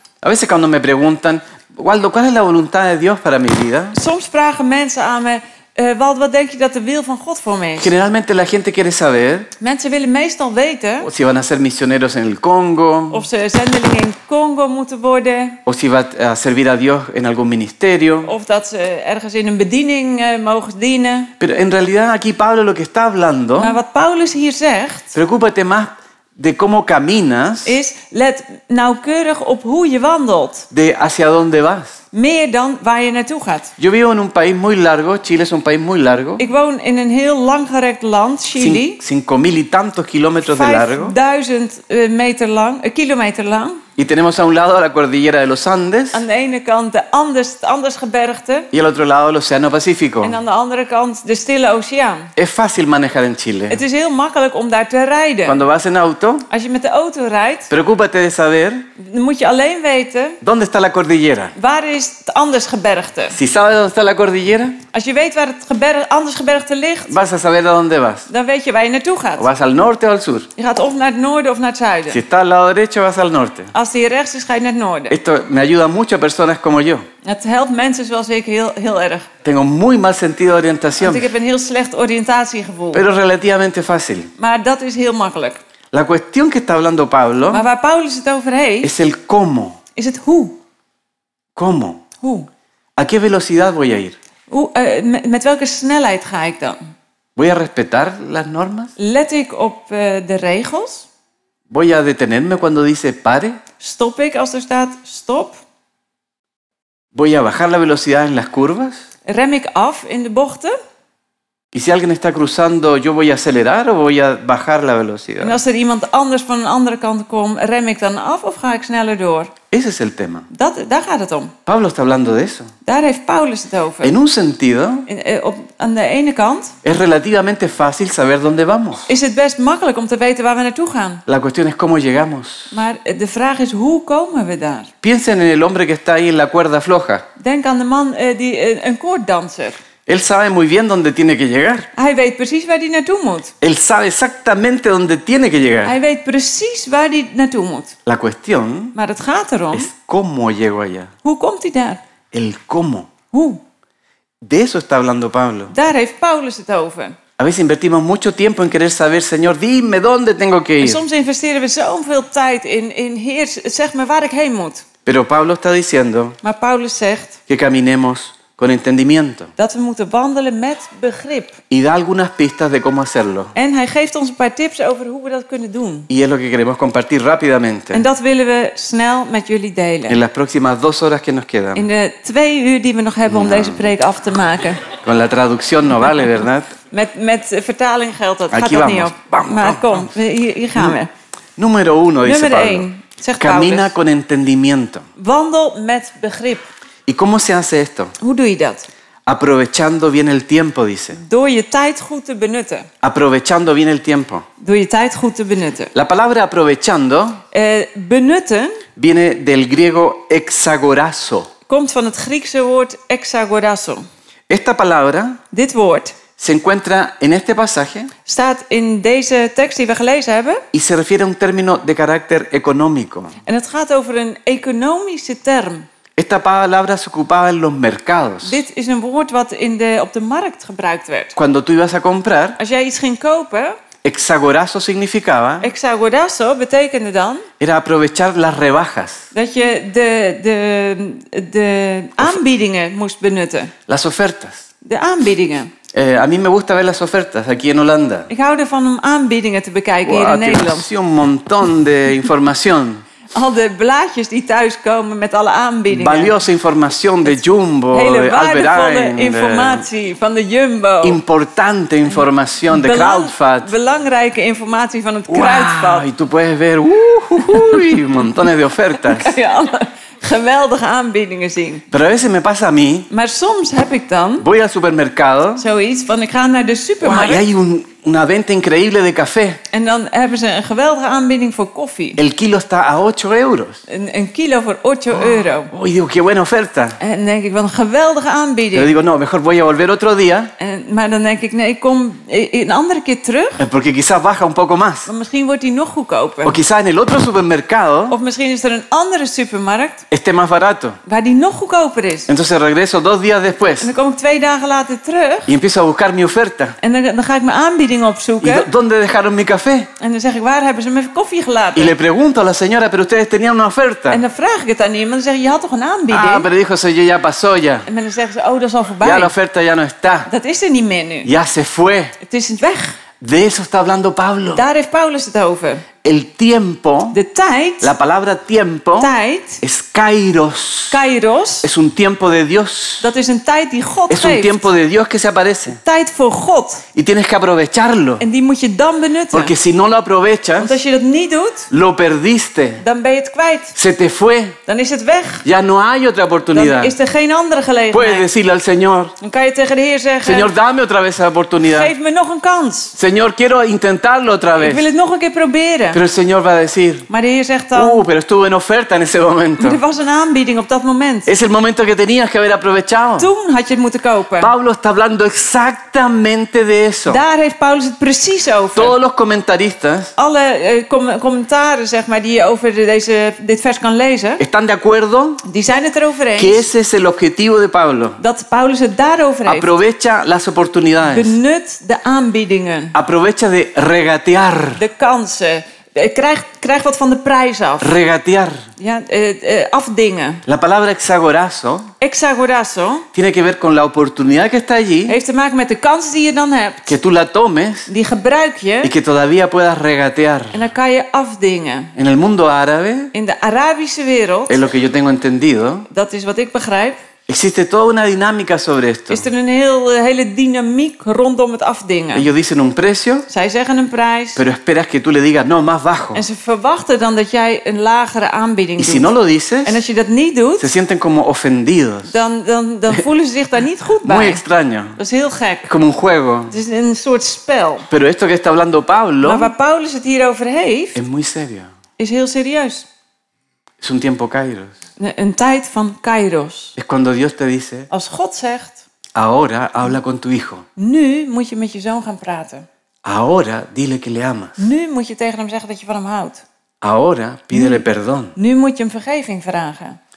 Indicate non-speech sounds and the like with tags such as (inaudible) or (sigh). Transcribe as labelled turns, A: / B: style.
A: A veces cuando me preguntan, Waldo, ¿cuál es la voluntad de Dios para mi vida?
B: Soms vragen mensen aan me: eh, eh, Walt, wat denk je dat de wil van God voor me is?
A: Generalmente la gente quiere saber
B: Mensen willen meestal weten
A: si van a ser misioneros en el Congo,
B: of ze zendelingen in Congo moeten worden.
A: o si va a servir a Dios en algún ministerio.
B: Of dat ze ergens in een bediening eh, mogen dienen.
A: Pero en realidad aquí Pablo lo que está hablando,
B: Maar wat Paulus hier zegt
A: preocúpate más de cómo caminas,
B: is: let nauwkeurig op hoe je wandelt.
A: de hacia dónde vas.
B: Meer dan waar je naartoe gaat.
A: Yo vivo en un país muy largo, Chile es un país muy largo,
B: Ik woon in een heel langgerekt land, Chili.
A: cin- cinco mil y tantos kilómetros de largo,
B: 5000 eh, meter lang, eh, kilometer lang.
A: y tenemos a un lado la cordillera de los Andes
B: Aan de ene kant de Andes, het Andesgebergte.
A: y al otro lado el Océano Pacífico.
B: En aan de andere kant de Stille Oceaan.
A: Es fácil manejar en
B: Het
A: Chile.
B: is heel makkelijk om daar te rijden.
A: Cuando vas en auto,
B: Als je met de auto rijdt,
A: preocúpate de saber
B: dan moet je alleen weten
A: dónde está la cordillera.
B: waar is het Andesgebergte.
A: Si sabes dónde está la cordillera,
B: Als je weet waar het geber- Andesgebergte ligt,
A: vas a saber a dónde vas.
B: dan weet je waar je naartoe
A: O
B: gaat.
A: vas al norte o al sur.
B: Je gaat of naar het noorden of naar het
A: Si
B: zuiden.
A: está al lado derecho, vas al norte.
B: Als die rechts is, ga je naar het noorden.
A: Esto me ayuda mucho a personas como yo.
B: Het helpt mensen zoals ik heel, heel erg.
A: Tengo muy mal sentido de
B: Want
A: orientación,
B: ik heb een heel slecht oriëntatiegevoel.
A: pero relativamente fácil.
B: Maar dat is heel makkelijk.
A: La cuestión que está hablando Pablo
B: Maar waar Paulus het over heeft,
A: es el cómo.
B: is het hoe.
A: ¿Cómo?
B: Hoe?
A: ¿A qué velocidad voy a ir?
B: hoe eh, met, met welke snelheid ga ik dan?
A: ¿Voy a respetar las normas?
B: Let ik op eh, de regels?
A: ¿Voy a detenerme cuando dice pare?
B: Stop ik als er staat stop?
A: ¿Voy a bajar la velocidad en las curvas?
B: Rem ik af in de bochten?
A: Y si alguien está cruzando, ¿yo voy a acelerar o voy a bajar la
B: En
A: velocidad?
B: als er iemand anders van een andere kant komt, rem ik dan af of ga ik sneller door?
A: Ese es el tema.
B: Dat, daar gaat het om.
A: Pablo está hablando de eso.
B: Daar heeft Paulus het over.
A: En un sentido,
B: In- eh, op, aan de ene kant
A: es relativamente fácil saber dónde vamos.
B: is het best makkelijk om te weten waar we naartoe gaan.
A: La cuestión es cómo llegamos.
B: Maar eh, de vraag is, hoe komen we daar?
A: Piensen en el hombre que está ahí en la cuerda floja.
B: Denk aan de man, eh, die, eh, een koorddanser.
A: Él sabe muy bien dónde tiene que llegar.
B: Hij weet precies waar hij naartoe moet.
A: Él sabe exactamente dónde tiene que llegar.
B: Hij weet precies waar hij naartoe moet.
A: La cuestión
B: Maar het gaat erom,
A: es cómo llego allá.
B: hoe komt hij daar?
A: El cómo.
B: Hoe?
A: De eso está hablando Pablo.
B: Daar heeft Paulus het over.
A: A veces invertimos mucho tiempo en querer saber, Señor, dime dónde tengo que
B: En
A: ir.
B: soms investeren we zoveel tijd in, in Heer, zeg me waar ik heen moet.
A: Pero Pablo está diciendo
B: Maar Paulus zegt
A: que caminemos con entendimiento
B: dat we moeten wandelen met begrip.
A: y da algunas pistas de cómo hacerlo.
B: En hij geeft ons een paar tips over hoe we dat kunnen doen.
A: Y es lo que queremos compartir rápidamente.
B: En dat willen we snel met jullie delen.
A: en las próximas dos horas que nos quedan.
B: In de twee uur die we nog hebben om deze preek af te maken.
A: Con la traducción no vale, ¿verdad?
B: Met, met eh, vertaling geldt dat. Gaat
A: Aquí
B: dat niet
A: vamos.
B: op.
A: Bam,
B: Maar
A: bam, bam.
B: kom, we- hier, hier gaan we.
A: Número uno, dice
B: Número
A: Pablo.
B: uno, zegt
A: Camina
B: Paulus.
A: con entendimiento.
B: Wandel met begrip.
A: ¿Y cómo se hace esto?
B: Hoe doe je dat?
A: Aprovechando bien el tiempo, dice.
B: Door je tijd goed te benutten.
A: Aprovechando bien el tiempo.
B: Door je tijd goed te benutten.
A: La palabra aprovechando
B: Eh, benutten
A: viene del griego hexagorazo.
B: komt van het Griekse woord exagorazo.
A: Esta palabra
B: Dit woord
A: se encuentra en este pasaje
B: staat in deze tekst die we gelezen hebben.
A: y se refiere a un término de carácter económico.
B: En het gaat over een economische term.
A: Esta palabra se ocupaba en los mercados.
B: Dit is een woord wat in de, op de markt gebruikt werd.
A: Cuando tú ibas a comprar,
B: Als jij iets ging kopen,
A: hexagorazo significaba
B: exagorazo betekende dan
A: era aprovechar las rebajas,
B: dat je de, de, de aanbiedingen moest benutten.
A: las ofertas.
B: De aanbiedingen.
A: Eh, a mí me gusta ver las ofertas aquí en Holanda.
B: Ik hou ervan om aanbiedingen te bekijken hier
A: Guau,
B: in
A: te
B: Nederland.
A: ofreció un montón de información,
B: Al de blaadjes die thuiskomen met alle aanbiedingen.
A: valiosa información de Jumbo,
B: Hele
A: de
B: waardevolle
A: eh, Albert Heijn, de-
B: informatie van de Jumbo.
A: importante información de
B: Belang-
A: Crowdfat.
B: Belangrijke informatie van het
A: Guau,
B: kruidvat. (laughs)
A: y tú puedes ver ujujuy, montones de ofertas.
B: Kan je alle geweldige aanbiedingen zien.
A: Pero a veces me pasa a mí,
B: Maar soms heb ik dan
A: voy al supermercado
B: zoiets van ik ga naar de
A: guau, y
B: supermarkt.
A: hay un, una venta increíble de café.
B: En dan hebben ze een geweldige aanbieding voor koffie.
A: El kilo está a 8 euros.
B: Een, een kilo voor 8 euro.
A: Oh, y digo, qué buena oferta.
B: En dan denk ik, wat een geweldige
A: Pero
B: aanbieding.
A: digo, no, mejor voy a volver otro día
B: En, maar dan denk ik, nee, ik kom i- i- een andere keer terug.
A: eh, porque quizás baja un poco más.
B: Maar misschien wordt die nog
A: O
B: goedkoper.
A: quizás en el otro supermercado
B: Of misschien is er een andere supermarkt
A: esté más barato.
B: waar die nog goedkoper is. En
A: Entonces regreso dos días después
B: dan kom ik twee dagen later terug.
A: y empiezo a buscar mi oferta.
B: En dan, dan ga ik mijn aanbieding
A: ¿Y
B: opzoeken.
A: dó- dónde dejaron mi café?
B: En dan zeg ik, waar hebben ze mijn koffie
A: Y
B: gelaten?
A: le pregunto a la señora, pero ustedes tenían una
B: En
A: oferta.
B: dan vraag ik het aan iemand. Dan zeg je, je had toch een
A: Ah,
B: aanbieding?
A: pero dijo, eso ya- ya pasó ya.
B: En dan zeggen ze, oh, dat is al
A: Ya la
B: voorbij.
A: oferta ya no está.
B: Dat is er niet meer nu.
A: Ya se fue.
B: Het is weg.
A: De eso está hablando Pablo.
B: Daar heeft Paulus het over.
A: El tiempo,
B: De tijd,
A: la palabra tiempo
B: tijd,
A: es kairos.
B: kairos,
A: Es un tiempo de Dios.
B: dat is een tijd die God
A: Es un
B: geeft.
A: tiempo de Dios que se aparece.
B: Tijd voor God.
A: Y tienes que aprovecharlo.
B: En die moet je dan benutten.
A: Porque si no lo
B: Want
A: aprovechas,
B: als je dat niet doet,
A: lo perdiste.
B: dan ben je het kwijt.
A: Se te fue.
B: Dan is het weg.
A: Ya no hay otra
B: Dan
A: oportunidad.
B: is er geen andere
A: Puedes
B: gelegenheid.
A: decirle al Señor,
B: Dan kan je tegen de Heer zeggen,
A: Señor, dame otra vez esa oportunidad.
B: geef me nog een kans.
A: Señor, quiero intentarlo otra
B: Ik wil
A: vez.
B: het nog een keer proberen.
A: Pero el Señor va a decir,
B: Maar de Heer zegt dan,
A: uh, pero estuvo en oferta en ese momento.
B: maar er was een aanbieding op dat moment.
A: Es el momento que tenías que haber aprovechado.
B: Toen had je het moeten kopen.
A: Pablo está hablando exactamente de eso.
B: Daar heeft Paulus het precies over.
A: Todos los comentaristas
B: Alle eh, com- commentaren zeg maar, die je over de- deze, dit vers kan lezen,
A: están de acuerdo
B: die zijn het erover
A: que
B: eens
A: ese es el objetivo de Pablo.
B: dat Paulus het daarover heeft.
A: Aprovecha las oportunidades.
B: Benut de aanbiedingen,
A: Aprovecha de regatear.
B: de kansen. Eh, Krijg, krijg wat van de prijs af.
A: Regatear.
B: Ja, eh, eh, afdingen.
A: La palabra hexagorazo
B: Exagorazo
A: tiene que ver con la oportunidad que está allí,
B: heeft te maken met de kans die je dan hebt.
A: que tú la tomes
B: Die gebruik
A: y
B: je
A: que todavía puedas regatear.
B: en dan kan je afdingen.
A: En el mundo árabe,
B: In de Arabische wereld,
A: es lo que yo tengo entendido,
B: dat is wat ik begrijp,
A: existe toda una dinámica sobre esto.
B: is er een heel, eh, hele dynamiek rondom het afdingen.
A: Ellos dicen un precio,
B: Zij zeggen een prijs
A: pero esperas que tú le digas, no, más bajo.
B: en ze verwachten dan dat jij een lagere aanbieding
A: Y
B: doet.
A: si no lo
B: En
A: dices,
B: als je dat niet
A: se
B: doet,
A: sienten como ofendidos.
B: dan, dan, dan voelen ze zich daar niet goed
A: Muy
B: bij.
A: extraño.
B: Dat is heel gek.
A: Es como un juego.
B: Het is een soort spel.
A: Pero esto que está hablando
B: Maar
A: Pablo
B: waar Paulus het hier over heeft,
A: es muy serio.
B: is heel serieus.
A: Es un tiempo kairos.
B: Een een tijd van kairos.
A: Es cuando Dios te dice,
B: Als God zegt,
A: ahora habla con tu hijo.
B: nu moet je met je zoon gaan praten.
A: Ahora dile que le amas.
B: Nu moet je tegen hem zeggen dat je van hem houdt.
A: Ahora pídele perdón.
B: Nu moet je hem vergeving vragen.